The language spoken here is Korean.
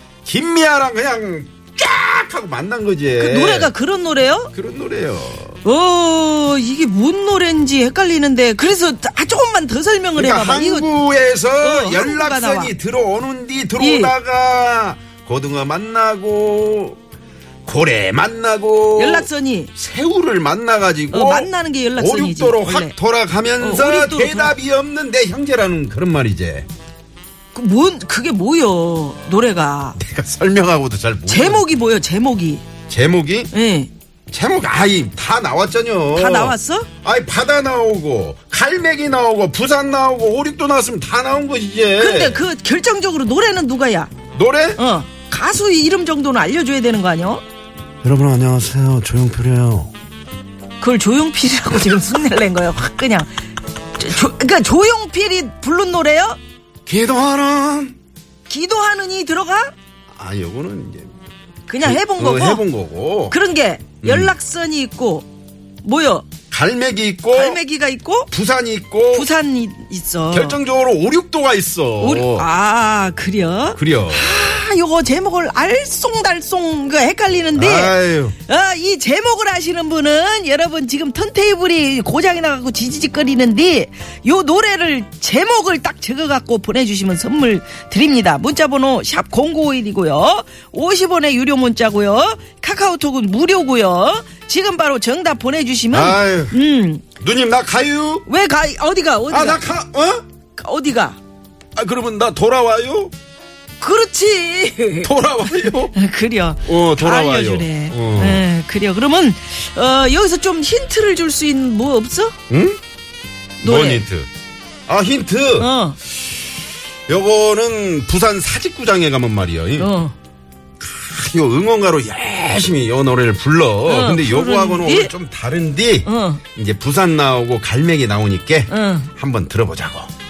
김미아랑 그냥 쫙 하고 만난 거지. 그 노래가 그런 노래요 그런 노래요. 어 이게 뭔 노래인지 헷갈리는데 그래서 아, 조금만 더 설명을 그러니까 해봐봐 이거 항구에서 어, 항구가 나와. 예. 연락선이 들어오는 뒤 들어오다가 고등어 만나고 고래 만나고 연락선이 새우를 만나가지고 어, 만나는 게 연락선이지, 오륙도로 원래. 확 돌아가면서 어, 오륙도로 대답이 없는 내 형제라는 그런 말이지. 그 뭔, 그게 뭐요? 노래가. 내가 설명하고도 잘 모르. 제목이 뭐요? 제목이. 제목이 예. 제목 아이 다 나왔잖여. 다 나왔어? 아이 바다 나오고 갈매기 나오고 부산 나오고 오륙도 나왔으면 다 나온 거지 이제. 근데 그 결정적으로 노래는 누가야? 노래? 어. 가수 이름 정도는 알려줘야 되는 거 아니야? 여러분 안녕하세요 조용필이에요. 그걸 조용필이라고 지금 흉내를 낸 거예요. 확 그냥. 조, 조, 그러니까 조용필이 부른 노래요? 기도하는 기도하느니 들어가? 아 요거는 이제 그냥 해본 어, 음. 거고. 해본 거고 그런 게 연락선이 있고 뭐요? 갈매기 있고 갈매기가 있고 부산이 있고 부산이 있어. 결정적으로 오륙도가 있어. 우리 아 그려? 그래요. 아 요거 제목을 알쏭달쏭 그 헷갈리는데. 아유. 어, 이 제목을 아시는 분은 여러분 지금 턴테이블이 고장이 나갖고 지지직거리는데 요 노래를 제목을 딱 적어갖고 보내주시면 선물 드립니다. 문자번호 샵 0951이고요. 50원의 유료 문자고요. 카카오톡은 무료고요. 지금 바로 정답 보내주시면 아유. 음, 누님 나 가요. 왜 가, 어디가, 어디가, 아 나 가. 어? 어디가. 아 그러면 나 돌아와요. 그렇지. 돌아와요. 그려. 어, 돌아와요. 알려주래. 어. 예, 그려. 그러면 어, 여기서 좀 힌트를 줄 수 있는 뭐 없어? 응? 노래. 뭔 힌트? 아 힌트. 어, 요거는 부산 사직구장에 가면 말이요. 이 어. 이 응원가로 열심히 요 노래를 불러. 어, 근데 요거하고는 부르는데? 오늘 좀 다른데 어. 이제 부산 나오고 갈매기 나오니까 어. 한번 들어보자고.